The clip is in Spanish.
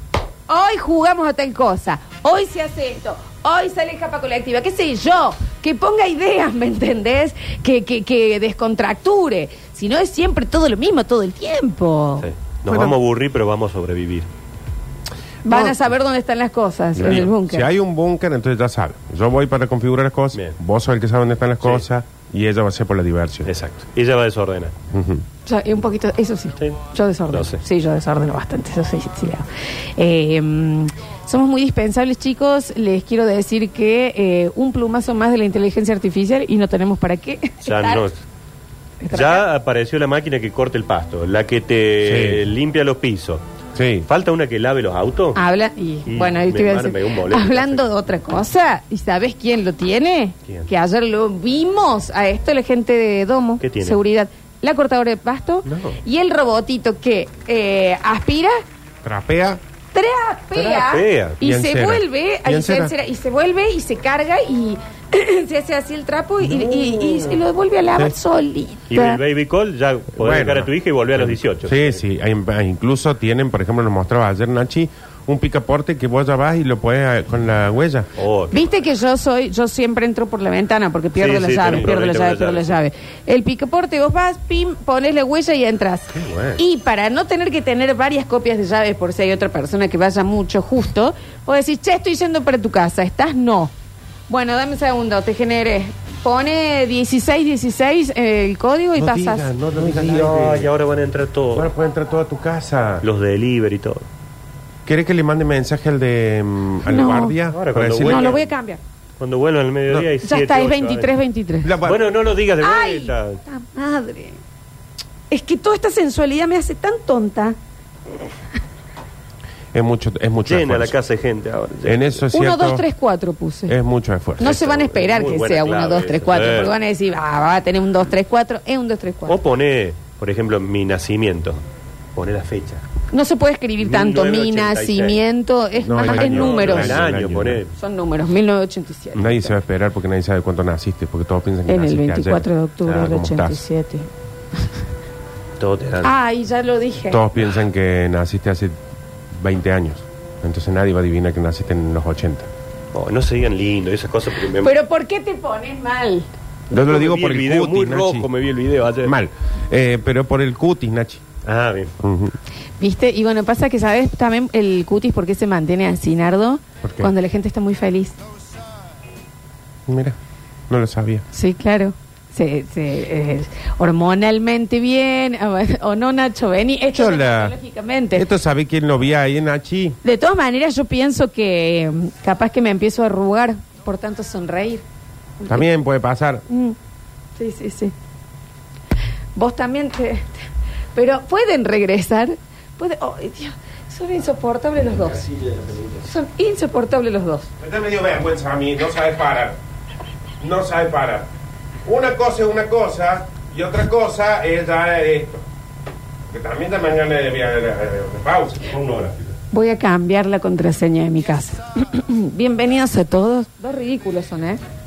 hoy jugamos a tal cosa, hoy se hace esto, hoy sale capa colectiva, qué sé yo, que ponga ideas, ¿me entendés? Que, que, que descontracture. Si no es siempre todo lo mismo, todo el tiempo. Sí. Nos Bueno. vamos a aburrir, pero vamos a sobrevivir. Van No. a saber dónde están las cosas en el Bien. búnker. Si hay un búnker, entonces ya sabe. Yo voy para configurar las cosas, Bien. vos sos el que sabe dónde están las cosas y ella va a ser por la diversión. Exacto. Ella va a desordenar. Ujú. Yo, eh, un poquito, eso sí. Sí. Yo desordeno. Lo sé. Sí, yo desordeno bastante. Eso sí, sí le hago. Eh, mm, somos muy dispensables, chicos. Les quiero decir que eh, un plumazo más de la inteligencia artificial y no tenemos para qué. Ya estar- no. estar acá. Ya apareció la máquina que corta el pasto, la que te Sí. limpia los pisos. Sí. Falta una que lave los autos. Habla y, Y bueno, ahí mi te iba a hermano decir. Mm, me dio un boleto, Hablando así. de otra cosa, ¿y sabes quién lo tiene? ¿Quién? Que ayer lo vimos a esto la gente de Domo, ¿Qué tiene? seguridad, la cortadora de pasto No. y el robotito que eh, aspira Trapea. trapea, Trapea. y, Y se encera. vuelve a- Y y, se encera. encera, y se vuelve y se carga y se hace así el trapo y, y- y- y se lo vuelve a lavar Sí. solita. Y el baby call ya podés Bueno. dejar a tu hija y volver a los 18. Sí, sí. Hay- incluso tienen, por ejemplo, nos mostraba ayer Nachi, un picaporte que vos ya vas y lo podés eh, con la huella. Oh, Viste que yo soy, yo siempre entro por la ventana porque pierdo Sí, la sí, llave, tenés pierdo la problema llave, pierdo con la la llave. El picaporte, vos vas, pim, pones la huella y entras. bueno. Y para no tener que tener varias copias de llaves por si hay otra persona que vaya mucho justo, vos decís, che, estoy yendo para tu casa, ¿estás? No. Bueno, dame un segundo, te generé. Pone 1616 el código y no pasas. digas, no, no digas nada. Dios, y ahora van a entrar todos. Ahora puede entrar toda tu casa. Los delivery y todo. ¿Querés que le mande mensaje al de mm, al No. guardia? Ahora, Para cuando decirle- No, vuelva- lo voy a cambiar. Cuando vuelvan al mediodía No. hay Ya siete, está, es ocho, 23, 23. La- ¿vale? Bueno, no lo digas de ¡Ay! vuelta. ¡Puta madre! Es que toda esta sensualidad me hace tan tonta. Es mucho, es mucho Llena la casa esfuerzo. de gente ahora. En eso es Uno, cierto, dos, tres, cuatro puse. Es mucho esfuerzo. no se van a esperar Muy que buena sea uno, clave dos, tres, esa, cuatro. eh. Porque van a decir, ah, va a tener un dos, tres, cuatro. Es un dos, tres, O cuatro. pone, por ejemplo, mi nacimiento. Pone la fecha. No se puede escribir tanto. Mi 1986. nacimiento es, No, nada el más, Ah, es año, números. El año, pone. Son números, 1987. Nadie se va a esperar porque nadie sabe cuánto naciste, porque todos piensan que En el naciste ayer. 24 de octubre Ah, del ¿cómo estás? 87. Todo te dan. Ah, y ya lo dije. Todos piensan que naciste hace 20 años. Entonces nadie va a adivinar que naciste en los 80. Oh, no se digan lindo y esas cosas porque me Pero ¿por qué te pones mal? Yo te lo Me digo vi por el, video cutis, muy Nachi. rojo, me vi el video ayer. Mal. Eh, pero por el cutis, Nachi. Ah, bien. Ujú. ¿Viste? Y bueno, pasa que, ¿sabes? También el cutis, ¿por qué se mantiene así, Nardo? ¿Por qué? Cuando la gente está muy feliz. Mira, no lo sabía. Sí, claro. Se, se, eh, hormonalmente bien, o no, Nacho, vení. Esto es Chola. psicológicamente. Esto sabe quién lo vio ahí, Nachi. De todas maneras, yo pienso que mm, capaz que me empiezo a arrugar, por tanto sonreír. También puede pasar. Mm, Sí, sí, sí. Vos también te... te- Pero pueden regresar. ¿Puede... oh, Dios, son insoportables los dos. Son insoportables los dos. Me da medio vergüenza a mí, no sabe parar. No sabe parar. Una cosa es una cosa y otra cosa es ya esto. Que también da mañana de, via- de- de- de pausa, con una hora. Voy a cambiar la contraseña de mi casa. Bienvenidos a todos. Dos ridículos son, ¿eh?